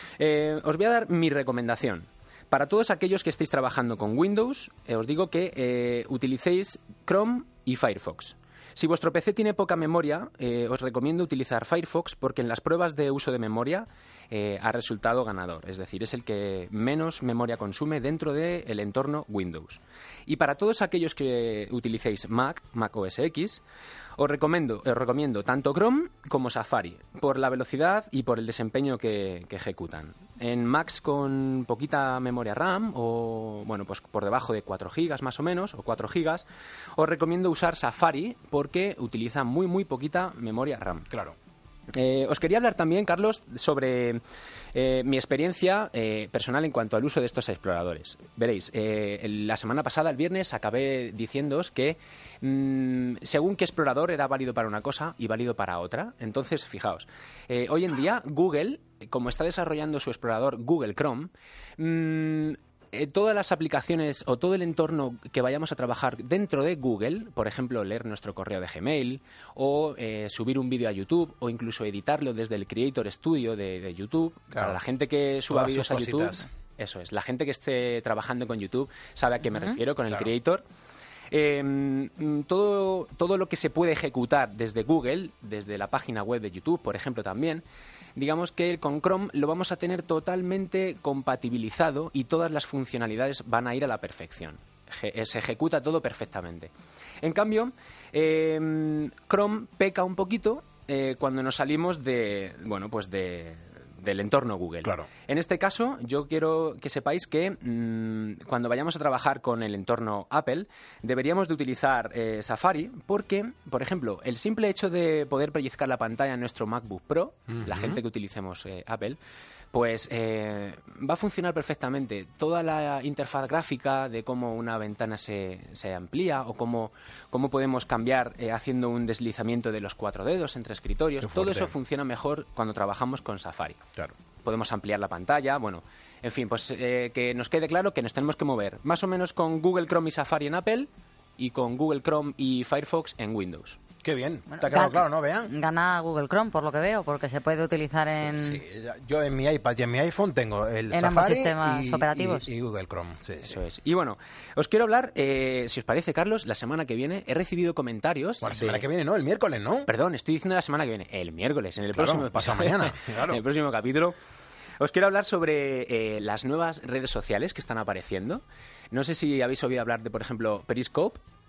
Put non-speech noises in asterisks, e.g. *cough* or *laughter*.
Eh, os voy a dar mi recomendación. Para todos aquellos que estéis trabajando con Windows, eh, os digo que eh, utilicéis Chrome y Firefox. Si vuestro PC tiene poca memoria, eh, os recomiendo utilizar Firefox porque en las pruebas de uso de memoria eh, ha resultado ganador. Es decir, es el que menos memoria consume dentro del entorno Windows. Y para todos aquellos que utilicéis Mac, Mac OS X, os recomiendo, os recomiendo tanto Chrome como Safari por la velocidad y por el desempeño que, que ejecutan. En Macs con poquita memoria RAM o bueno, pues por debajo de 4 GB más o menos o 4 GB, os recomiendo usar Safari porque utiliza muy muy poquita memoria RAM. Claro. Eh, os quería hablar también, Carlos, sobre eh, mi experiencia eh, personal en cuanto al uso de estos exploradores. Veréis, eh, el- la semana pasada, el viernes, acabé diciéndoos que mm, según qué explorador era válido para una cosa y válido para otra. Entonces, fijaos, eh, hoy en día Google, como está desarrollando su explorador Google Chrome, mm, eh, todas las aplicaciones o todo el entorno que vayamos a trabajar dentro de Google, por ejemplo, leer nuestro correo de Gmail o eh, subir un vídeo a YouTube o incluso editarlo desde el Creator Studio de, de YouTube, Claro. para la gente que suba Todas vídeos a sus YouTube, cositas. eso es, la gente que esté trabajando con YouTube sabe a qué me refiero con el Claro. Creator. Eh, mm, todo, todo lo que se puede ejecutar desde Google, desde la página web de YouTube, por ejemplo, también, digamos que con Chrome lo vamos a tener totalmente compatibilizado y todas las funcionalidades van a ir a la perfección. Je- eh, Se ejecuta todo perfectamente. En cambio, eh, mm, Chrome peca un poquito eh, cuando nos salimos de, bueno, pues de, del entorno Google. Claro. En este caso, yo quiero que sepáis que mm, cuando vayamos a trabajar con el entorno Apple, deberíamos de utilizar eh, Safari porque, por ejemplo, el simple hecho de poder pellizcar la pantalla en nuestro MacBook Pro, la gente que utilicemos eh, Apple, pues eh, va a funcionar perfectamente. Toda la interfaz gráfica de cómo una ventana se, se amplía o cómo, cómo podemos cambiar eh, haciendo un deslizamiento de los cuatro dedos entre escritorios, Qué todo fuerte. eso funciona mejor cuando trabajamos con Safari Claro. podemos ampliar la pantalla, bueno, en fin, pues eh, que nos quede claro que nos tenemos que mover más o menos con Google Chrome y Safari en Apple y con Google Chrome y Firefox en Windows. Qué bien. Bueno, Te ha quedado gana- claro, ¿no? Vean. Gana Google Chrome, por lo que veo, porque se puede utilizar en... Sí, yo en mi iPad y en mi iPhone tengo el En Safari ambos sistemas y, operativos. y- y Google Chrome. Sí, sí. Eso es. Y bueno, os quiero hablar, eh, si os parece, Carlos, la semana que viene he recibido comentarios. Bueno, la de- semana que viene, ¿no? El miércoles, ¿no? Perdón, estoy diciendo la semana que viene, el miércoles, en el Claro, próximo pasa episodio, mañana, claro. *laughs* en el próximo capítulo. Os quiero hablar sobre eh, las nuevas redes sociales que están apareciendo. No sé si habéis oído hablar de, por ejemplo, Periscope.